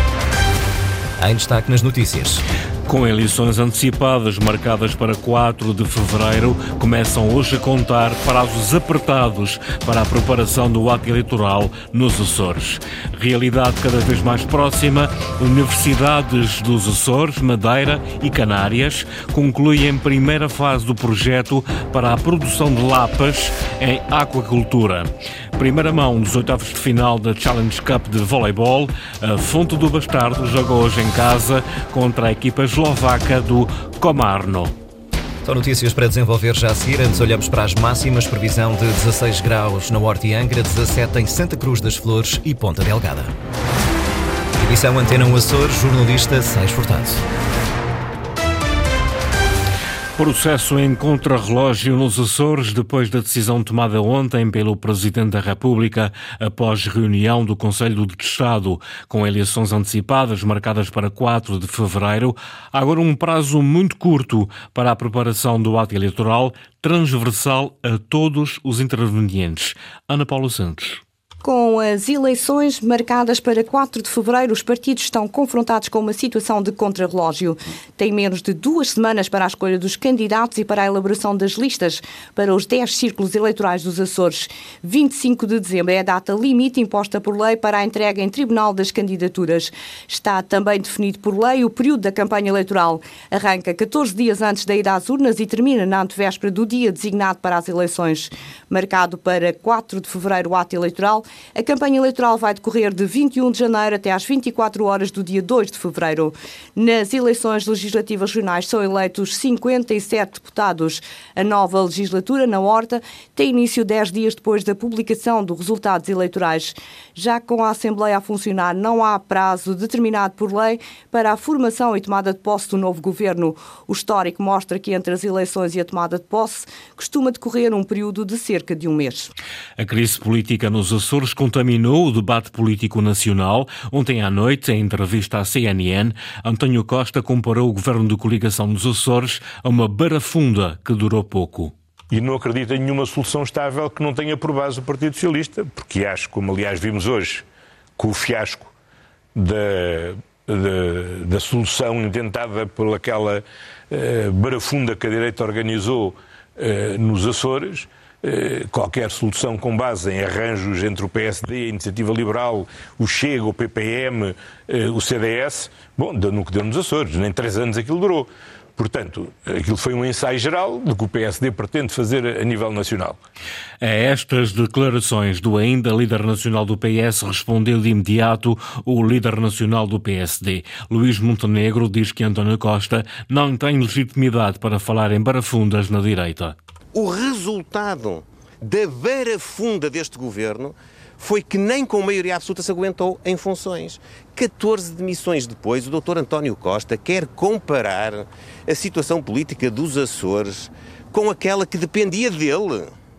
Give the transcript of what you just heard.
Em destaque nas notícias. Com eleições antecipadas marcadas para 4 de fevereiro, começam hoje a contar prazos apertados para a preparação do ato eleitoral nos Açores. Realidade cada vez mais próxima, universidades dos Açores, Madeira e Canárias concluem primeira fase do projeto para a produção de lapas em aquacultura. Primeira mão dos oitavos de final da Challenge Cup de voleibol, a Fonte do Bastardo joga hoje em casa contra a equipa eslovaca do Komarno. São notícias para desenvolver já a seguir. Antes olhamos para as máximas. Previsão de 16 graus na Horta e Angra, 17 em Santa Cruz das Flores e Ponta Delgada. Edição Antena 1 Açores, jornalista Sais Furtado. Processo em contrarrelógio nos Açores depois da decisão tomada ontem pelo Presidente da República após reunião do Conselho de Estado com eleições antecipadas marcadas para 4 de fevereiro. Agora um prazo muito curto para a preparação do ato eleitoral transversal a todos os intervenientes. Ana Paula Santos. Com as eleições marcadas para 4 de fevereiro, os partidos estão confrontados com uma situação de contrarrelógio. Tem menos de duas semanas para a escolha dos candidatos e para a elaboração das listas para os 10 círculos eleitorais dos Açores. 25 de dezembro é a data limite imposta por lei para a entrega em tribunal das candidaturas. Está também definido por lei o período da campanha eleitoral. Arranca 14 dias antes da ida às urnas e termina na antevéspera do dia designado para as eleições. Marcado para 4 de fevereiro o ato eleitoral, a campanha eleitoral vai decorrer de 21 de janeiro até às 24 horas do dia 2 de fevereiro. Nas eleições legislativas regionais são eleitos 57 deputados. A nova legislatura, na Horta, tem início 10 dias depois da publicação dos resultados eleitorais. Já com a Assembleia a funcionar, não há prazo determinado por lei para a formação e tomada de posse do novo governo. O histórico mostra que entre as eleições e a tomada de posse costuma decorrer um período de cerca de um mês. A crise política nos Açores Açores contaminou o debate político nacional. Ontem à noite, em entrevista à CNN, António Costa comparou o governo de coligação dos Açores a uma barafunda que durou pouco. E não acredito em nenhuma solução estável que não tenha por base o Partido Socialista, porque acho, como aliás vimos hoje, com o fiasco da, da, da solução intentada por aquela uh, barafunda que a direita organizou uh, nos Açores, eh, qualquer solução com base em arranjos entre o PSD, a Iniciativa Liberal, o Chega, o PPM, eh, o CDS, bom, deu no que deu nos Açores, nem três anos aquilo durou. Portanto, aquilo foi um ensaio geral do que o PSD pretende fazer a nível nacional. A estas declarações do ainda líder nacional do PS respondeu de imediato o líder nacional do PSD. Luís Montenegro diz que António Costa não tem legitimidade para falar em barafundas na direita. O resultado da barafunda deste governo foi que nem com maioria absoluta se aguentou em funções. 14 demissões depois, o doutor António Costa quer comparar a situação política dos Açores com aquela que dependia dele,